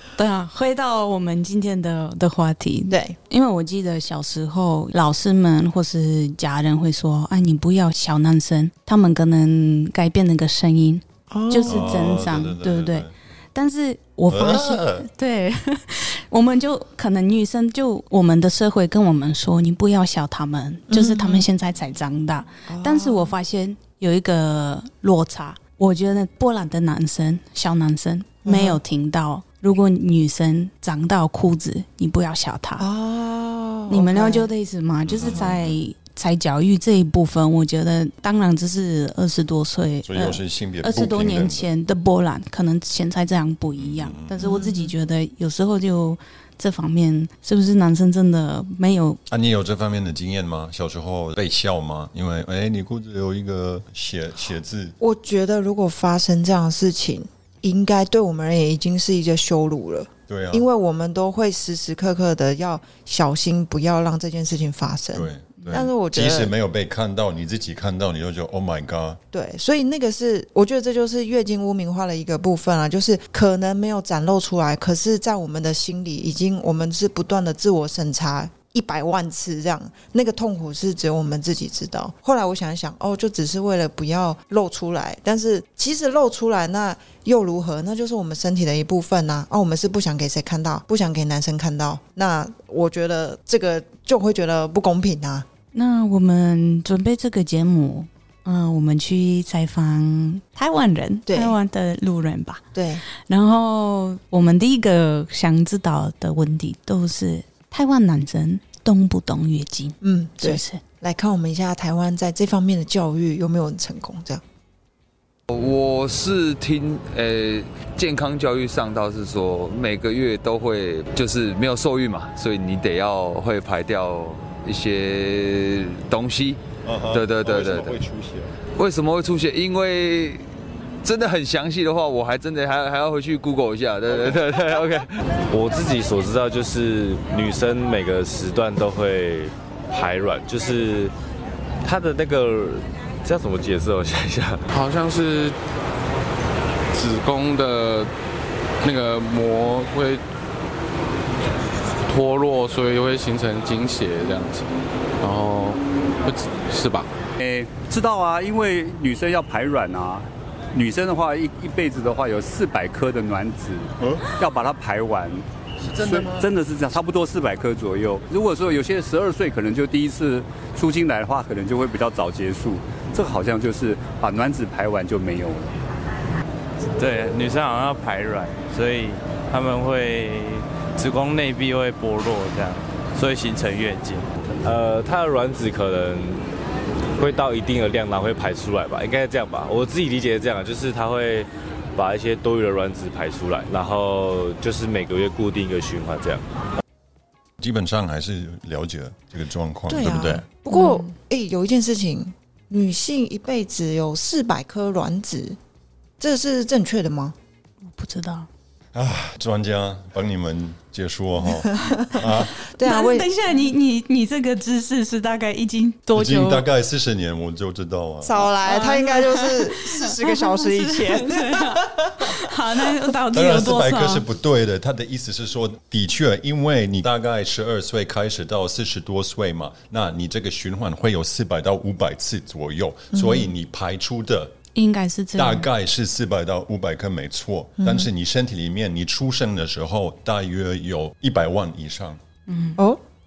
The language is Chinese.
对啊。回到我们今天 的的话题，对，因为我记得小时候老师们或是家人会说：“哎，你不要小男生，他们可能改变那个声音。”就是哦增长对对对不对但是我发现，呃对，我们就可能女生就我们的社会跟我们说，你不要笑他们，就是他们现在才长大。但是我发现有一个落差，我觉得波兰的男生小男生没有听到，如果女生长到裤子，你不要笑她。哦你们了解我的意思嗯吗？就是在。才教育这一部分，我觉得当然这是二十多岁，呃所以又是性别二十多年前的波兰，可能现在这样不嗯一样。但是我自己觉得，有时候就这方面，是不是男生真的没有？啊，你有这方面的经验吗？小时候被笑吗？因为哎，你裤子有一个写写字，我觉得如果发生这样的事情，应该对我们而言已经是一个羞辱了，对啊，因为我们都会时时刻刻的要小心，不要让这件事情发生。对，对但是我觉即使得没有被看到，你自己看到，你就觉得 Oh my God，对，所以那个是我觉得这就是月经污名化的一个部分啊，就是可能没有展露出来，可是，在我们的心里已经我们是不断的自我审查。一百万次这样，那个痛苦是只有我们自己知道。后来我想一想，哦，就只是为了不要露出来，但是其实露出来那又如何？那就是我们身体的一部分呐、啊。我们是不想给谁看到，不想给男生看到。那我觉得这个就会觉得不公平啊。那我们准备这个节目，嗯、我们去采访台湾人，对台湾的路人吧。对，然后我们第一个想知道的问题都是台湾男生懂不懂月经，嗯，是对不。是？来看我们一下台湾在这方面的教育有没有很成功？这样我是听呃健康教育上到是说每个月都会就是没有受孕嘛，所以你得要会排掉一些东西。嗯对对对对对。出血。为什么会出血？因为真的很详细的话，我还真的还还要回去 Google 一下。对对对对，OK。我自己所知道就是女生每个时段都会排卵，就是她的那个这要怎么解释？我想一下，好像是子宫的那个膜会脱落，所以会形成经血这样子，然后哦不止是吧？诶、知道啊，因为女生要排卵啊。女生的话，一一辈子的话有四百颗的卵子，要把它排完，嗯真的吗所以真的是这样，差不多四百颗左右。如果说有些十二岁可能就第一次出经来的话，可能就会比较早结束。这个好像就是把卵子排完就没有了。对，女生好像要排卵，所以她们会子宫内壁会剥落这样，所以形成月经。呃，她的卵子可能会到一定的量，然后会排出来吧，应该是这样吧。我自己理解是这样，啊就是她会把一些多余的卵子排出来，然后就是每个月固定一个循环这样。基本上还是了解这个状况，对对啊不对？不过嗯，诶、有一件事情，女性一辈子有四百颗卵子，这是正确的吗？我不知道。啊专家帮你们解说 哈，对啊，为等一下，你你你这个姿势是大概已经多已久？。经大概四十年我就知道啊。少来，他应该就是四十个小时以前 对啊好，那到底当哦有然，四多百少克？是不对的。他的意思是说，的确，因为你大概十二岁开始到四十多岁嘛，那你这个循环会有四百到五百次左右，所以你排出的应该是嗯这大样。嗯概是四百到五百克，没错。但是你身体里面，你出生的时候大约有一百万以上，哦